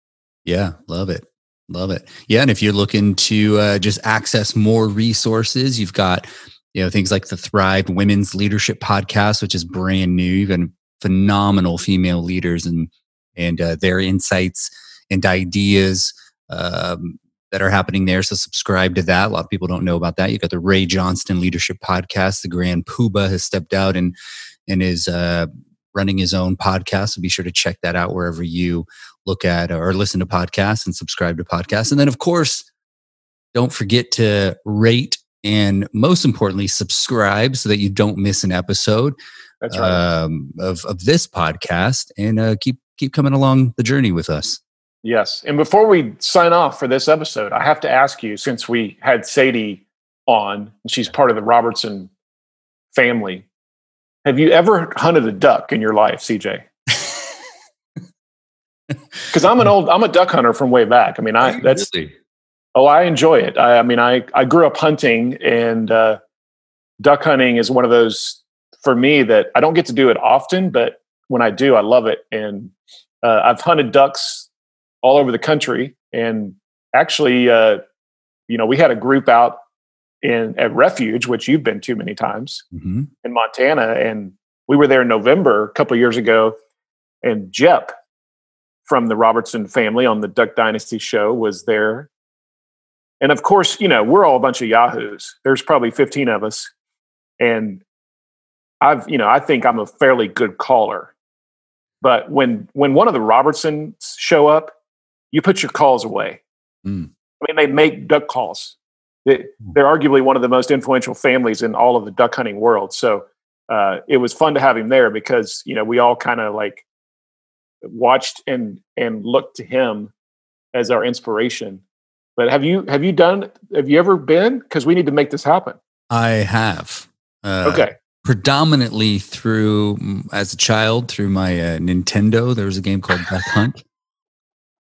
Yeah, love it. Love it. Yeah, and if you're looking to uh, just access more resources, you've got you know things like the Thrive Women's Leadership Podcast, which is brand new. You've got phenomenal female leaders and and uh, their insights and ideas um, that are happening there. So subscribe to that. A lot of people don't know about that. You've got the Ray Johnston Leadership Podcast. The Grand Poobah has stepped out and and is uh, running his own podcast. So be sure to check that out wherever you look at or listen to podcasts and subscribe to podcasts. And then, of course, don't forget to rate and most importantly, subscribe so that you don't miss an episode right. um, of, of this podcast and uh, keep keep coming along the journey with us. Yes. And before we sign off for this episode, I have to ask you since we had Sadie on, and she's part of the Robertson family, have you ever hunted a duck in your life, CJ? Because I'm an old, I'm a duck hunter from way back. I mean, I that's oh, I enjoy it. I, I, mean, I I grew up hunting, and uh, duck hunting is one of those for me that I don't get to do it often, but when I do, I love it. And uh, I've hunted ducks all over the country. And actually, uh, you know, we had a group out in at Refuge, which you've been to many times mm-hmm. in Montana, and we were there in November a couple years ago. And Jep from the Robertson family on the Duck Dynasty show was there. And of course, you know, we're all a bunch of yahoos. There's probably 15 of us. And I've, you know, I think I'm a fairly good caller. But when when one of the Robertsons show up, you put your calls away. Mm. I mean, they make duck calls. They, hmm. they're arguably one of the most influential families in all of the duck hunting world. So uh, it was fun to have him there because you know we all kind of like watched and and looked to him as our inspiration. But have you have you done have you ever been? Because we need to make this happen. I have. Uh, okay. Predominantly through as a child through my uh, Nintendo. There was a game called Duck Hunt.